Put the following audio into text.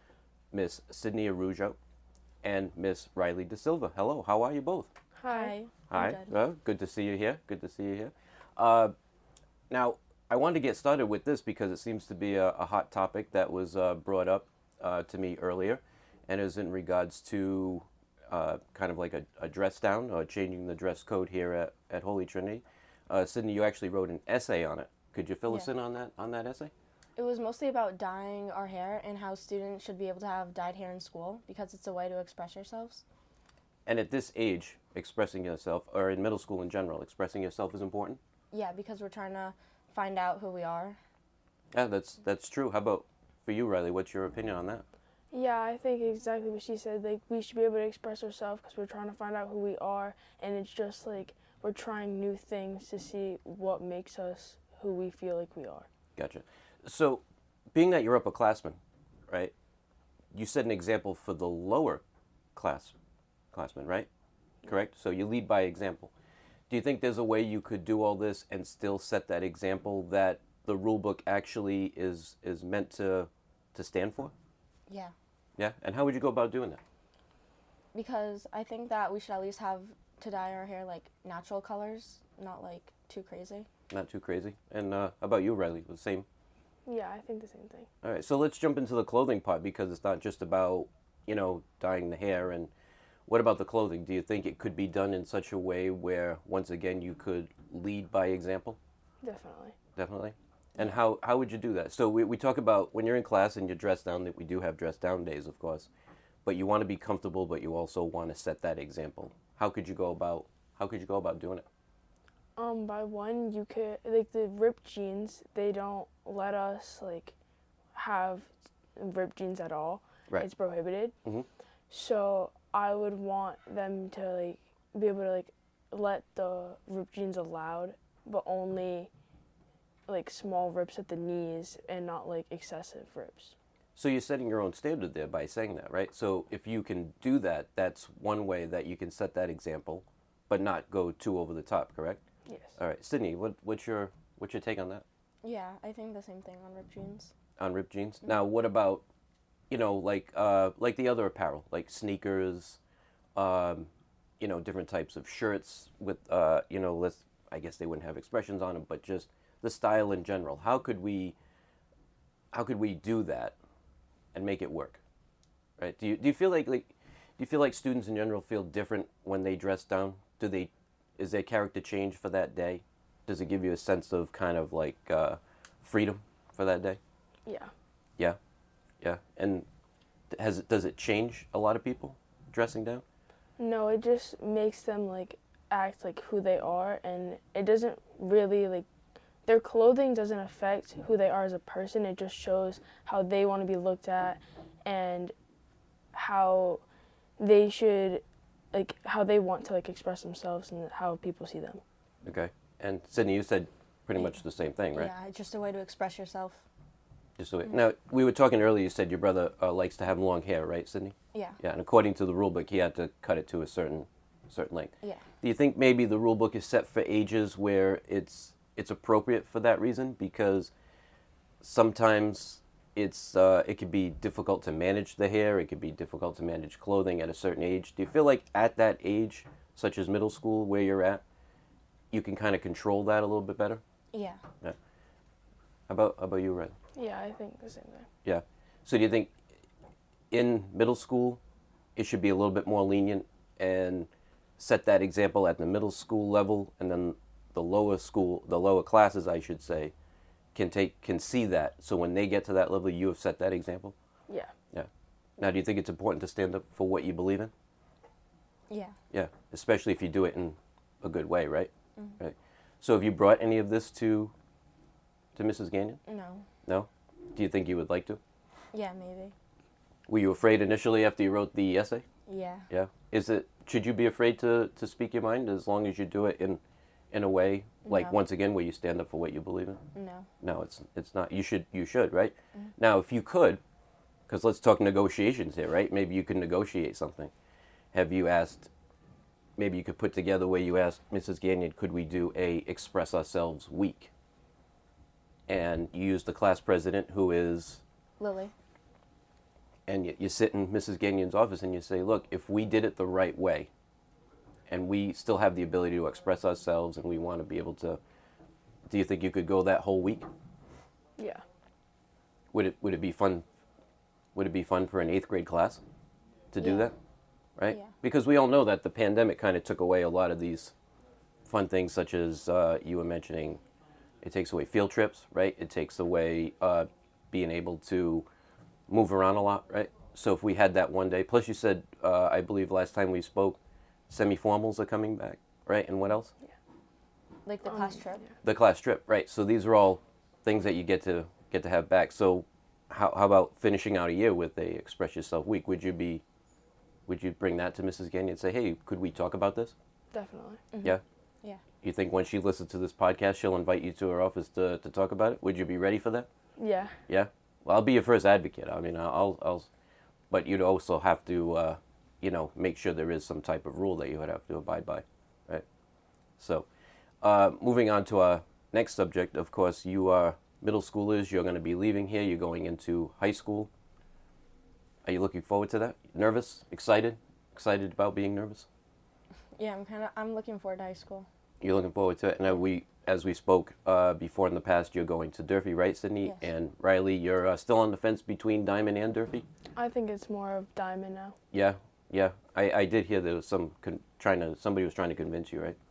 Miss Sydney Arujo and Miss Riley De Silva. Hello, how are you both? Hi. Hi. Well, good to see you here. Good to see you here. Uh, now, I wanted to get started with this because it seems to be a, a hot topic that was uh, brought up uh, to me earlier, and is in regards to uh, kind of like a, a dress down or changing the dress code here at, at Holy Trinity. Uh, Sydney, you actually wrote an essay on it. Could you fill us Yeah. in on that on that essay? It was mostly about dyeing our hair and how students should be able to have dyed hair in school because it's a way to express yourselves. And at this age, expressing yourself, or in middle school in general, expressing yourself is important. Yeah, because we're trying to find out who we are. Yeah, that's that's true. How about for you, Riley? What's your opinion on that? Yeah, I think exactly what she said. Like, we should be able to express ourselves because we're trying to find out who we are, and it's just like we're trying new things to see what makes us who we feel like we are. Gotcha. So, being that you're upperclassmen, right? You set an example for the lower class classmen, right? Correct. So you lead by example. Do you think there's a way you could do all this and still set that example that the rule book actually is is meant to to stand for? Yeah. Yeah. And how would you go about doing that? Because I think that we should at least have to dye our hair like natural colors, not like too crazy. Not too crazy. And uh, how about you, Riley? The same. Yeah, I think the same thing. All right, so let's jump into the clothing part because it's not just about, you know, dyeing the hair and what about the clothing? Do you think it could be done in such a way where once again you could lead by example? Definitely. Definitely. And how, how would you do that? So we, we talk about when you're in class and you're dressed down that we do have dress down days, of course, but you want to be comfortable, but you also want to set that example. How could you go about how could you go about doing it? Um, by one, you could like the ripped jeans. They don't let us like have ripped jeans at all. Right. It's prohibited. Mhm. So I would want them to like be able to like let the ripped jeans allowed, but only like small rips at the knees and not like excessive rips. So you're setting your own standard there by saying that, right? So if you can do that, that's one way that you can set that example, but not go too over the top, correct? Yes. All right, Sydney, what, what's your what's your take on that Yeah, I think the same thing on ripped jeans. on ripped jeans? Now, what about you know like uh, like the other apparel, like sneakers, um, you know, different types of shirts with uh, you know, let's I guess they wouldn't have expressions on them, but just the style in general. How could we how could we do that and make it work? Right? Do you do you feel like like do you feel like students in general feel different when they dress down? Do they is their character change for that day? Does it give you a sense of kind of like uh, freedom for that day? Yeah. Yeah, yeah. And has does it change a lot of people dressing down? No, it just makes them like act like who they are, and it doesn't really like their clothing doesn't affect who they are as a person. It just shows how they want to be looked at and how they should like how they want to like express themselves and how people see them. Okay. And Sydney, you said pretty much the same thing, right? Yeah, it's just a way to express yourself. Just the way. Now we were talking earlier. You said your brother uh, likes to have long hair, right, Sydney? Yeah. Yeah, and according to the rule book, he had to cut it to a certain certain length. Yeah. Do you think maybe the rule book is set for ages where it's it's appropriate for that reason? Because sometimes it's uh, it could be difficult to manage the hair. It could be difficult to manage clothing at a certain age. Do you feel like at that age, such as middle school, where you're at, you can kind of control that a little bit better? Yeah. Yeah. How about how about you, Red? Yeah, I think the same thing. Yeah. So do you think in middle school it should be a little bit more lenient and set that example at the middle school level and then the lower school the lower classes I should say can take can see that so when they get to that level you have set that example? Yeah. Yeah. Now do you think it's important to stand up for what you believe in? Yeah. Yeah, especially if you do it in a good way, right? Right. So have you brought any of this to to Mrs. Gagnon? No. No? Do you think you would like to? Yeah, maybe. Were you afraid initially after you wrote the essay? Yeah. Yeah. Is it should you be afraid to, to speak your mind as long as you do it in in a way like No. once again where you stand up for what you believe in? No. No, it's it's not. You should you should right now if you could, because let's talk negotiations here, right? Maybe you can negotiate something. Have you asked maybe you could put together where you asked Mrs. Gagnon, could we do a express ourselves week? And you use the class president who is Lily. and you, you sit in Mrs. Gagnon's office and you say, look, if we did it the right way, and we still have the ability to express ourselves, and we want to be able to, do you think you could go that whole week? Yeah. Would it would it be fun? Would it be fun for an eighth grade class to do Yeah. that? Right? Yeah. Because we all know that the pandemic kind of took away a lot of these fun things, such as uh, you were mentioning. It takes away field trips, right? It takes away uh, being able to move around a lot, right? So if we had that one day, plus you said, uh, I believe last time we spoke, semi-formals are coming back, right? And what else? Like Um, the class trip. the class trip, right? So these are all things that you get to get to have back. So how, how about finishing out a year with a express yourself week? Would you be would you bring that to Mrs. Gagnon and say, "Hey, could we talk about this?" Definitely. Yeah. Yeah. You think when she listens to this podcast, she'll invite you to her office to, to talk about it? Would you be ready for that? Yeah. Yeah. Well, I'll be your first advocate. I mean, I'll, I'll but you'd also have to, uh, you know, make sure there is some type of rule that you would have to abide by, right? So, uh, moving on to our next subject. Of course, you are middle schoolers. You're going to be leaving here. You're going into high school. Are you looking forward to that? Nervous? Excited? Excited about being nervous? Yeah, I'm kind of. I'm looking forward to high school. You're looking forward to it. And uh, we, as we spoke uh, before in the past, you're going to Durfee, right, Sydney? Yes. And Riley, you're uh, still on the fence between Diamond and Durfee? I think it's more of diamond now. Yeah, yeah. I, I did hear there was some con- trying to somebody was trying to convince you, right?